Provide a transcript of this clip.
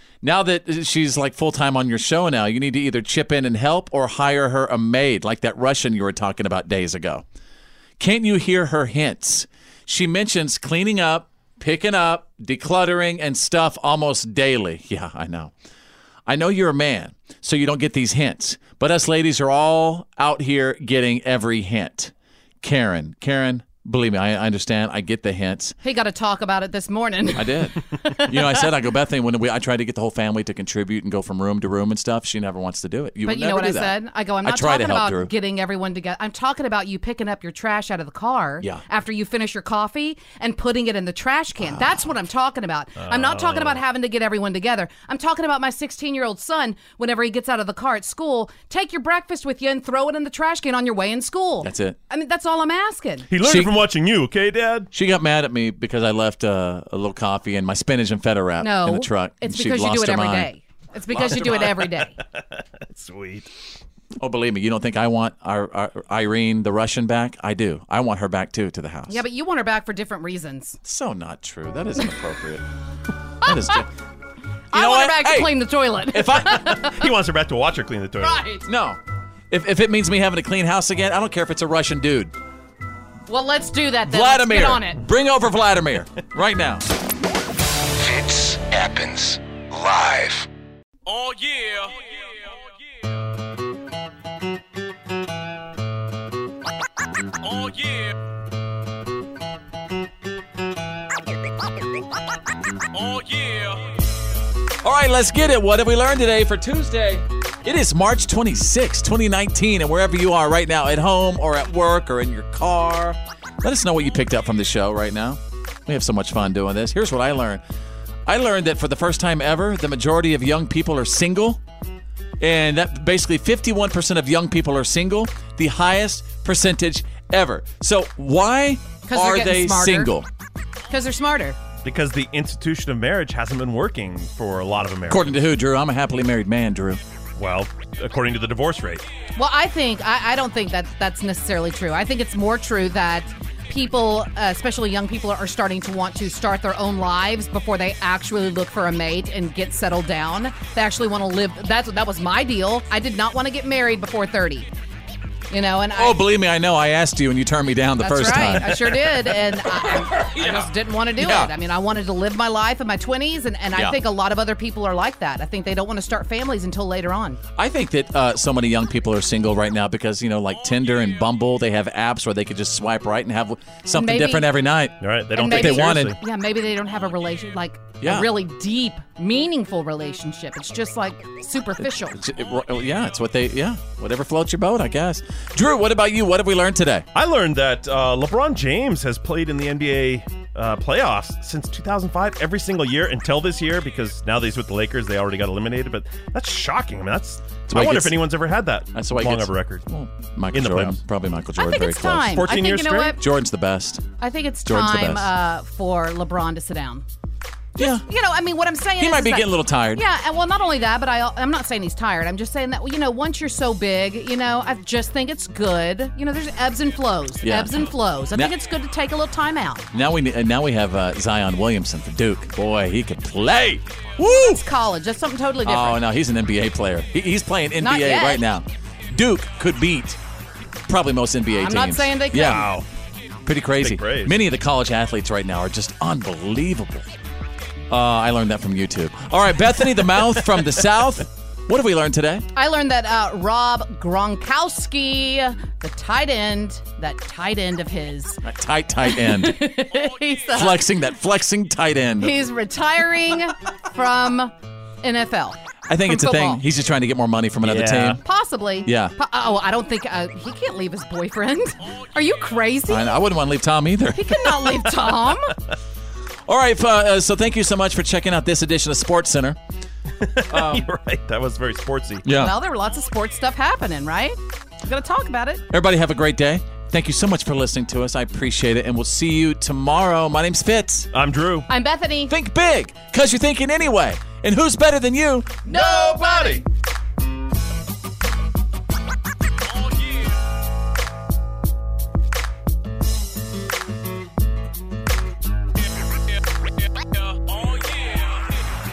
Now that she's like full time on your show now, you need to either chip in and help or hire her a maid like that Russian you were talking about days ago. Can't you hear her hints? She mentions cleaning up, picking up, decluttering, and stuff almost daily. Yeah, I know. I know you're a man, so you don't get these hints, but us ladies are all out here getting every hint. Karen, Karen, believe me, I, I understand. I get the hints. He got to talk about it this morning. I did. you know, I said I go Bethany when we, I tried to get the whole family to contribute and go from room to room and stuff. She never wants to do it. You but would you know never what do I that. said? I go, I'm I not try to talking help about Drew. getting everyone together. I'm talking about you picking up your trash out of the car Yeah. Ah. after you finish your coffee and putting it in the trash can. That's what I'm talking about. I'm not talking about Oh. having to get everyone together. I'm talking about my 16 year old son, whenever he gets out of the car at school, take your breakfast with you and throw it in the trash can on your way in school. That's it. I mean, that's all I'm asking. He learned from watching you, okay, Dad? She got mad at me because I left uh, a little coffee and my spinach and feta wrap No. in the truck. It's and because she you lost do it her every day. mind. It's because Lost you do her it mind. every day. Sweet. Oh, believe me, you don't think I want our, our Irene the Russian back? I do. I want her back too to the house. Yeah, but you want her back for different reasons. So not true. That is inappropriate. that is. Just, I know want her what? back Hey, to clean the toilet. if I, he wants her back to watch her clean the toilet. Right. No, if, if it means me having to clean house again, I don't care if it's a Russian dude. Well, let's do that then. Let's Vladimir, get on it. bring over Vladimir right now. Fitz happens live. Oh yeah. Oh yeah. Oh yeah. All right, let's get it. What have we learned today for Tuesday? It is March 26, 2019, and wherever you are right now, at home or at work or in your car, let us know what you picked up from the show right now. We have so much fun doing this. Here's what I learned I learned that for the first time ever, the majority of young people are single, and that basically 51% of young people are single, the highest percentage ever. So, why 'Cause they're are getting they smarter. single? Because they're smarter. Because the institution of marriage hasn't been working for a lot of Americans. According to who, Drew? I'm a happily married man, Drew. Well, according to the divorce rate. Well, I think I, I don't think that that's necessarily true. I think it's more true that people, uh, especially young people, are starting to want to start their own lives before they actually look for a mate and get settled down. They actually want to live. That's that was my deal. I did not want to get married before thirty. You know, and I. Oh, believe me, I know. I asked you and you turned me down the That's first right. time. I sure did, and I, I just didn't want to do Yeah. it. I mean, I wanted to live my life in my twenties, and, and Yeah. I think a lot of other people are like that. I think they don't want to start families until later on. I think that uh, so many young people are single right now because you know, like Tinder and Bumble, they have apps where they could just swipe right and have something Maybe- different every night. All right, they And think they wanted. Yeah, maybe they don't have a relation like Yeah. a really deep, meaningful relationship. It's just like superficial. It's- it- well, yeah, it's what they. Yeah, whatever floats your boat, I guess. Drew, what about you? What have we learned today? I learned that uh, LeBron James has played in the NBA uh, playoffs since 2005 every single year until this year because now that he's with the Lakers, they already got eliminated. But that's shocking. I mean, that's. why I he wonder gets- if anyone's ever had that That's why he long gets- of a record. Well, Michael in the Jordan, playoffs. probably Michael Jordan. think very it's close. time. I 14 think, years you know straight? what? Jordan's the best. I think it's Jordan's the time best. uh, for LeBron to sit down. yeah. You know, I mean, what I'm saying He is might is be that- getting a little tired. Yeah, and well, not only that, but I, I'm not saying he's tired. I'm just saying that, well, you know, once you're so big, you know, I just think it's good. You know, there's ebbs and flows, Yeah. ebbs and flows. I Now- think it's good to take a little time out. Now we ne- now we have uh, Zion Williamson for Duke. Boy, he could play. Woo! It's college. That's something totally different. Oh no, he's an NBA player. He, he's playing Not NBA yet. right now. Duke could beat probably most NBA I'm teams. not saying they Yeah, couldn't. pretty crazy. Many of the college athletes right now are just unbelievable. Uh, I learned that from YouTube. All right, Bethany the Mouth from the South. What have we learned today? I learned that uh, Rob Gronkowski, the tight end, that tight end of his, A tight, tight end. he's, uh, flexing that flexing tight end. he's retiring from NFL. I think from it's a football. thing. He's just trying to get more money from another Yeah. team. Possibly. Yeah. Po- oh, I don't think uh, he can't leave his boyfriend. Are you crazy? I, I wouldn't want to leave Tom either. He cannot leave Tom. All right, uh, uh, so thank you so much for checking out this edition of Sports Center. You're right. That was very sportsy. um, Yeah. Well, there were lots of sports stuff happening, right? We're gonna talk about it. Everybody have a great day. Thank you so much for listening to us. I appreciate it. And we'll see you tomorrow. My name's Fitz. I'm Drew. I'm Bethany. Think big, because you're thinking anyway. And who's better than you? Nobody.